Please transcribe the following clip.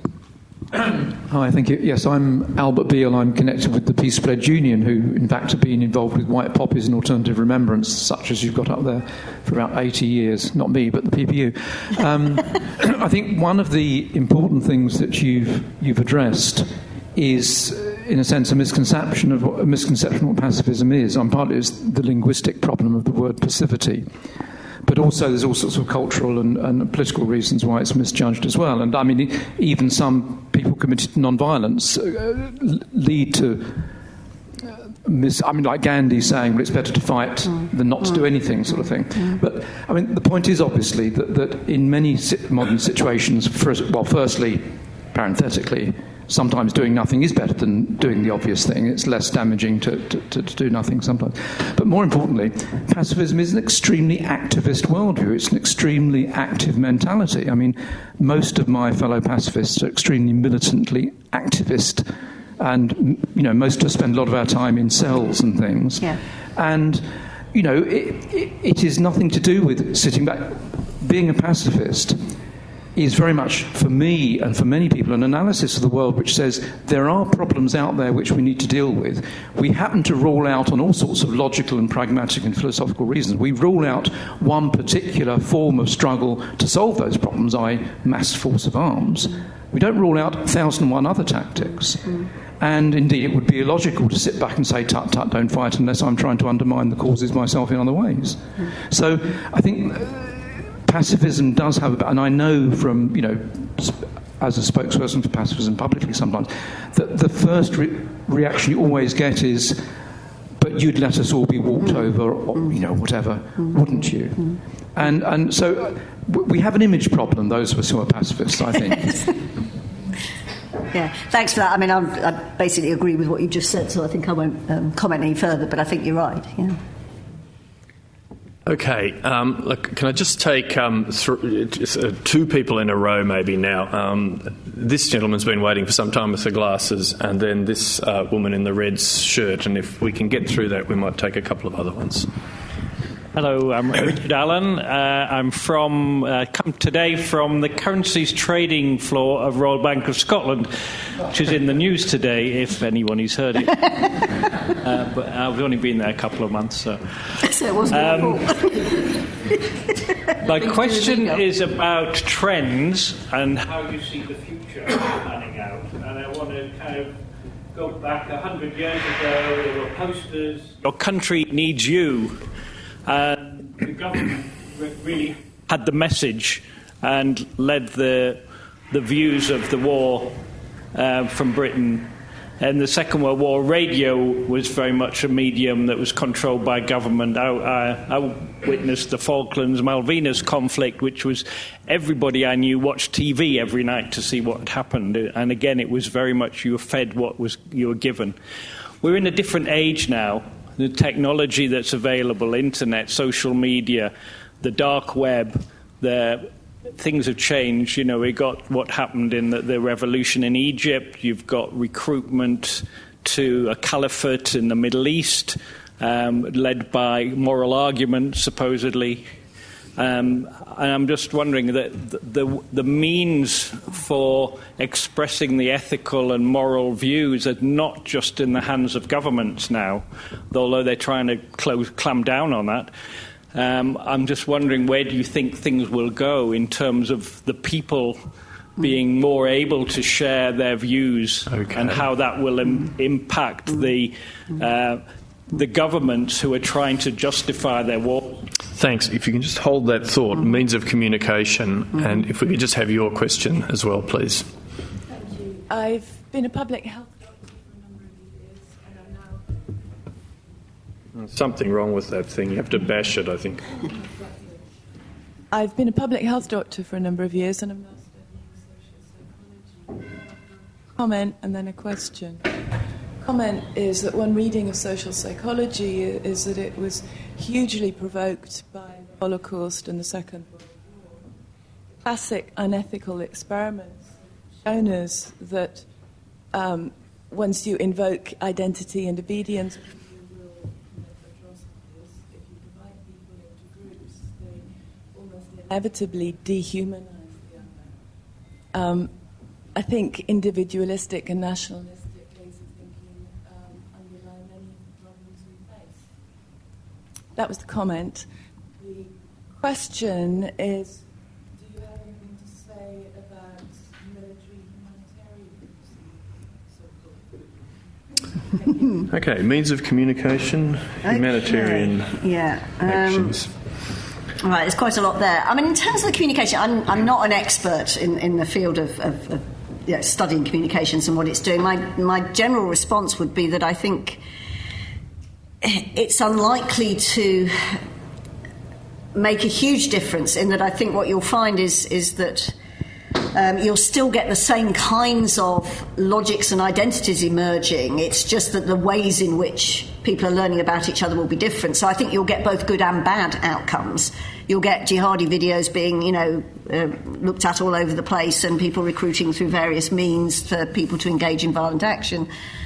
Hi, thank you. Yes, I'm Albert Beale. I'm connected with the Peace Pledge Union, who, in fact, have been involved with White Poppies and alternative remembrance, such as you've got up there, for about 80 years. Not me, but the PPU. Um, I think one of the important things that you've, you've addressed is, in a sense, a misconception of what, a misconception of what pacifism is. And partly it's the linguistic problem of the word passivity but also there's all sorts of cultural and, and, political reasons why it's misjudged as well. And I mean, even some people committed to non-violence uh, lead to. Uh, mis- I mean, like Gandhi saying, "Well, it's better to fight mm. than not to do mm. anything," sort of thing. Mm. But I mean, the point is obviously that, that in many modern situations, first, well, firstly, parenthetically, sometimes doing nothing is better than doing the obvious thing. It's less damaging to, to, to, to, do nothing sometimes. But more importantly, pacifism is an extremely activist worldview. It's an extremely active mentality. I mean, most of my fellow pacifists are extremely militantly activist. And, you know, most of us spend a lot of our time in cells and things. Yeah. And, you know, it, it, it is nothing to do with sitting back. Being a pacifist is very much, for me and for many people, an analysis of the world which says there are problems out there which we need to deal with. We happen to rule out, on all sorts of logical and pragmatic and philosophical reasons, we rule out one particular form of struggle to solve those problems, i.e., mass force of arms. We don't rule out 1001 other tactics. Mm. And indeed, it would be illogical to sit back and say, tut tut, don't fight unless I'm trying to undermine the causes myself in other ways. Mm. So I think pacifism does have, and I know from, you know, as a spokesperson for pacifism publicly sometimes, that the first re- reaction you always get is, but you'd let us all be walked over, or, you know, whatever, wouldn't you? And, and so uh, we have an image problem, those of us who are pacifists, I think. Yeah, thanks for that. I mean, I'm, i basically agree with what you just said, so I think I won't um, comment any further, but I think you're right, yeah. Okay, um, look, can I just take um, th- uh, two people in a row maybe now? Um, this gentleman's been waiting for some time with the glasses, and then this uh, woman in the red shirt, and if we can get through that, we might take a couple of other ones. Hello, I'm Richard Allen. Uh, I'm from uh, come today from the currencies trading floor of Royal Bank of Scotland, which is in the news today. If anyone has heard it, uh, but I've only been there a couple of months, so. so it wasn't um, My question is about trends and how you see the future panning out, and I want to kind of go back a hundred years ago. There were posters. Your country needs you and the government really had the message and led the, the views of the war uh, from Britain. In the Second World War, radio was very much a medium that was controlled by government. I, I, I witnessed the Falklands Malvinas conflict, which was everybody I knew watched TV every night to see what had happened. And again, it was very much you were fed what was you were given. We're in a different age now the technology that's available, internet, social media, the dark web, the things have changed. You know, we got what happened in the, the revolution in Egypt. You've got recruitment to a caliphate in the Middle East, um, led by moral argument, supposedly. Um, and I'm just wondering that the, the, means for expressing the ethical and moral views are not just in the hands of governments now, although they're trying to close, clamp down on that. Um, I'm just wondering where do you think things will go in terms of the people being more able to share their views okay. and how that will Im- impact the. Uh, the governments who are trying to justify their war. Thanks. If you can just hold that thought, mm-hmm. means of communication, mm-hmm. and if we could just have your question as well, please. Thank you. I've been a public health doctor for a number of years, and I'm now. Something wrong with that thing. You have to bash it, I think. I've been a public health doctor for a number of years, and I'm now studying social psychology. Comment and then a question comment is that one reading of social psychology is that it was hugely provoked by the Holocaust and the Second World War. Classic unethical experiments shown us that um, once you invoke identity and obedience, if you divide people into groups, they almost inevitably dehumanize the other. Um, I think individualistic and nationalistic That was the comment. The question is do you have anything to say about military humanitarian? okay, means of communication, humanitarian okay. yeah. Um, actions. All right, there's quite a lot there. I mean, in terms of the communication, I'm, I'm not an expert in, in the field of, of, of you know, studying communications and what it's doing. My, my general response would be that I think it's unlikely to make a huge difference in that I think what you'll find is, is that um, you'll still get the same kinds of logics and identities emerging. It's just that the ways in which people are learning about each other will be different. So I think you'll get both good and bad outcomes. You'll get jihadi videos being, you know, uh, looked at all over the place and people recruiting through various means for people to engage in violent action.